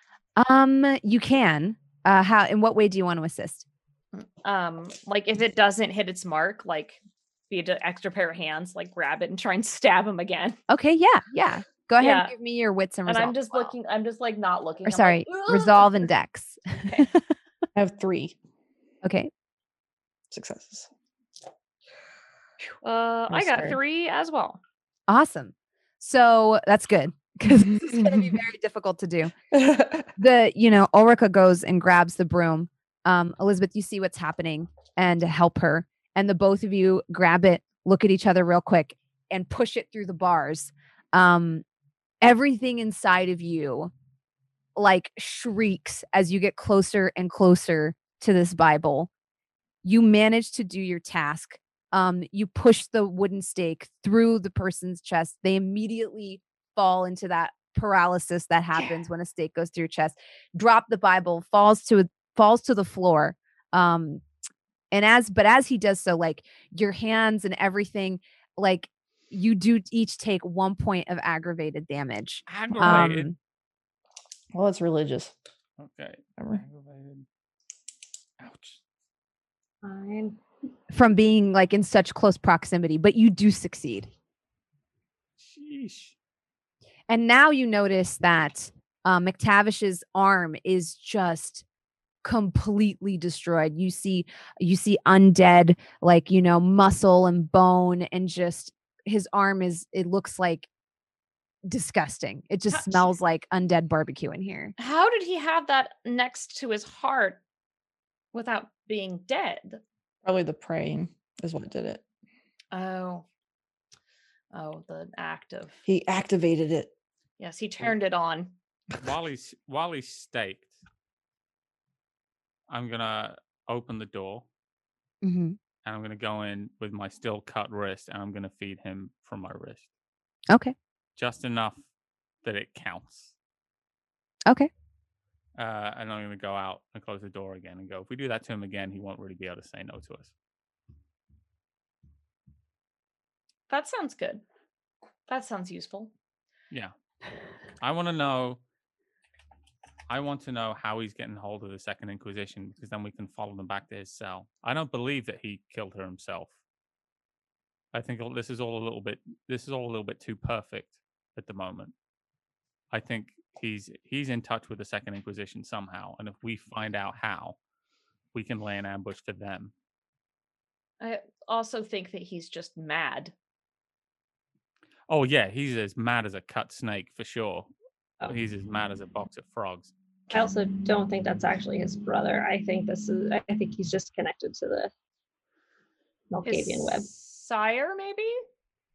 Um, you can. Uh, how? In what way do you want to assist? um, like if it doesn't hit its mark, like be an extra pair of hands, like grab it and try and stab him again. Okay. Yeah. Yeah. Go ahead. Yeah. And give me your wits and And resolve. I'm just as well. looking. I'm just like not looking. Or I'm like, sorry, "Ugh." resolve and dex. Okay. I have three Okay. successes. Uh, I Yes, got sir. three as well. Awesome. So that's good because this is going to be very difficult to do. the you know ulrica goes and grabs the broom um elizabeth you see what's happening and help her and the both of you grab it look at each other real quick and push it through the bars um everything inside of you like shrieks as you get closer and closer to this bible you manage to do your task um you push the wooden stake through the person's chest they immediately fall into that paralysis that happens when a stake goes through your chest drop the bible falls to falls to the floor um and as but as he does so like your hands and everything like you do each take one point of aggravated damage aggravated. um well, it's religious. okay. Whatever. Aggravated. Ouch. Fine. from being like in such close proximity but you do succeed Sheesh. And now you notice that uh, McTavish's arm is just completely destroyed. You see, you see undead, like you know, muscle and bone, and just his arm is. It looks like disgusting. It just Touch. smells like undead barbecue in here. How did he have that next to his heart without being dead? Probably the praying is what did it. Oh, oh, the act of He activated it. yes, he turned it on. while he's while he's staked, I'm gonna open the door hmm and I'm gonna go in with my still cut wrist, and I'm gonna feed him from my wrist, Okay. just enough that it counts. Okay. Uh, and I'm gonna go out and close the door again and go. If we do that to him again, he won't really be able to say no to us. That sounds good. That sounds useful. I want to know. I want to know how he's getting hold of the Second Inquisition because then we can follow them back to his cell. I don't believe that he killed her himself. I think all- this is all a little bit. This is all a little bit too perfect at the moment. I think he's he's in touch with the Second Inquisition somehow, and if we find out how, we can lay an ambush to them. I also think that he's just mad. Oh yeah, he's as mad as a cut snake for sure. Oh. He's as mad as a box of frogs. I also don't think that's actually his brother. I think this is. I I think he's just connected to the His Malkavian web. Sire, maybe?